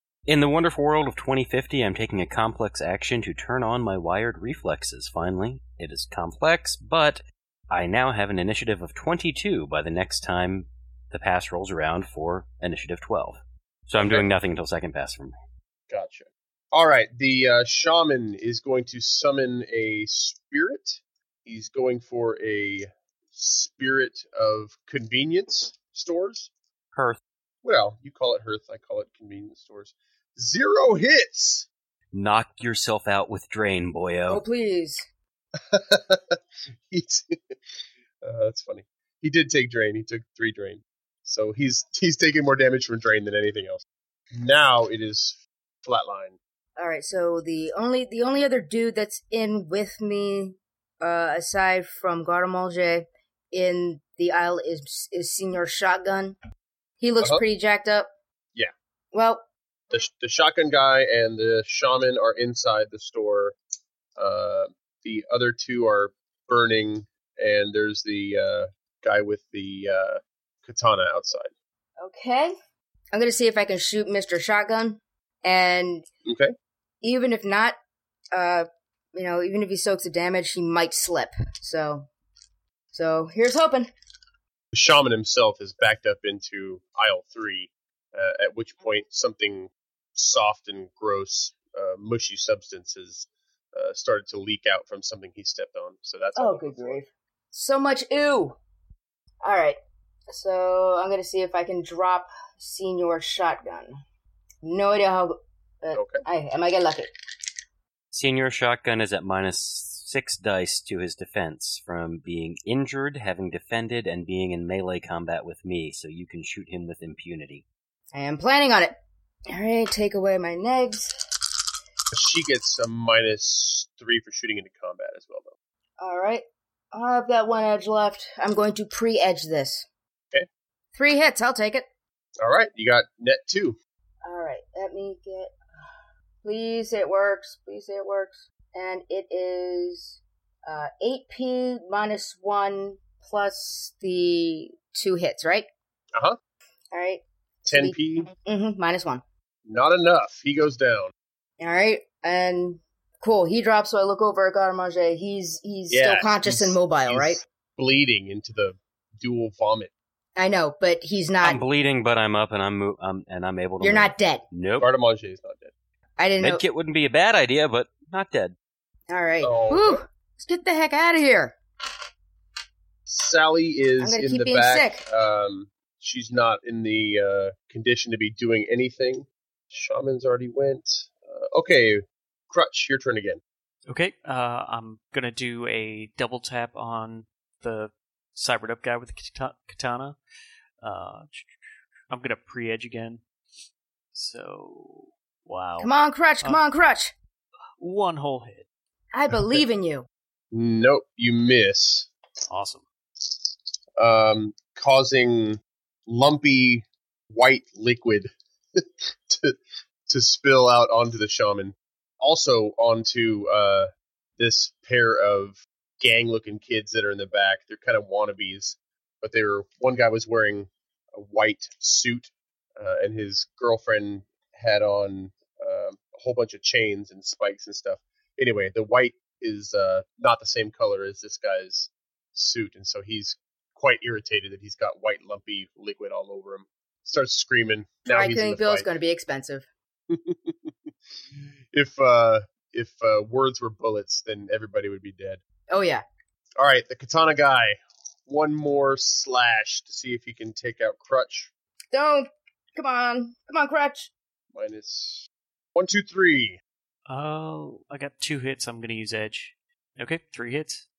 In the wonderful world of 2050, I'm taking a complex action to turn on my wired reflexes. Finally, it is complex, but I now have an initiative of 22 by the next time the pass rolls around for initiative 12. So I'm Okay. doing nothing until second pass from me. Gotcha. All right, the uh, shaman is going to summon a spirit. He's going for a spirit of convenience stores. Hearth. Well, you call it hearth, I call it convenience stores. Zero hits. Knock yourself out with drain, boyo. Oh, please. he's, uh, that's funny. He did take drain. He took three drain, so he's he's taking more damage from drain than anything else. Now it is flatline. All right, so the only the only other dude that's in with me, uh, aside from Garde Manger, in the aisle is is Señor Shotgun. He looks Uh-huh. pretty jacked up. Yeah. Well, the, sh- the shotgun guy and the shaman are inside the store. Uh, the other two are burning, and there's the uh, guy with the uh, katana outside. okay. I'm gonna see if I can shoot Mister Shotgun, and Okay. even if not, uh, you know, even if he soaks the damage, he might slip. So, so here's hoping. The shaman himself is backed up into aisle three, uh, at which point something soft and gross, uh, mushy substance has uh, started to leak out from something he stepped on. So that's Oh, good grief. So much ew. All right. So I'm gonna see if I can drop Señor Shotgun. No idea how. Uh, Okay. I am I get lucky? Señor Shotgun is at minus six dice to his defense from being injured, having defended, and being in melee combat with me, so you can shoot him with impunity. I am planning on it. All right. Take away my negs. She gets a minus three for shooting into combat as well, though. All right. I've got one edge left. I'm going to pre-edge this. Okay. Three hits. I'll take it. All right, you got net two. All right. Let me get. Please it works. Please it works. And it is uh, 8p minus 1 plus the two hits, right? Uh-huh. All right. 10p, Mm-hmm. Minus 1. not enough. He goes down. All right. And cool. He drops, so I look over at Garde Manger. He's he's Yeah, still conscious he's- and mobile, he's right? Bleeding into the dual vomit. I know, but he's not. I'm bleeding, but I'm up and I'm mo- um, and I'm able to. You're move. not dead. Nope. Garde Manger is not dead. I didn't know. Medkit wouldn't be a bad idea, but not dead. All right. Oh. Whew. Let's get the heck out of here. Sally I'm is in keep the being back. sick. Um, she's not in the uh, condition to be doing anything. Shaman's already went. Uh, okay, Crutch, your turn again. Okay, uh, I'm gonna do a double tap on the cybered up guy with the katana. Uh, I'm gonna pre-edge again. So, wow, Come on, Crutch. Come Uh, on, Crutch. one whole hit, I believe in you. Nope, you miss. awesome. um, causing lumpy white liquid to to spill out onto the shaman, also onto uh, this pair of gang-looking kids that are in the back. They're kind of wannabes, but they were one guy was wearing a white suit, uh, and his girlfriend had on a whole bunch of chains and spikes and stuff. Anyway, the white is uh, not the same color as this guy's suit, and so he's quite irritated that he's got white lumpy liquid all over him. Starts screaming. Now Dry he's cleaning bill is going to be expensive. if uh, if uh, words were bullets, then everybody would be dead. Oh yeah. All right, the katana guy. One more slash to see if he can take out Crutch. Don't. Come on. Come on, Crutch. Minus one, two, three. Oh, I got two hits. I'm gonna use edge. Okay, three hits.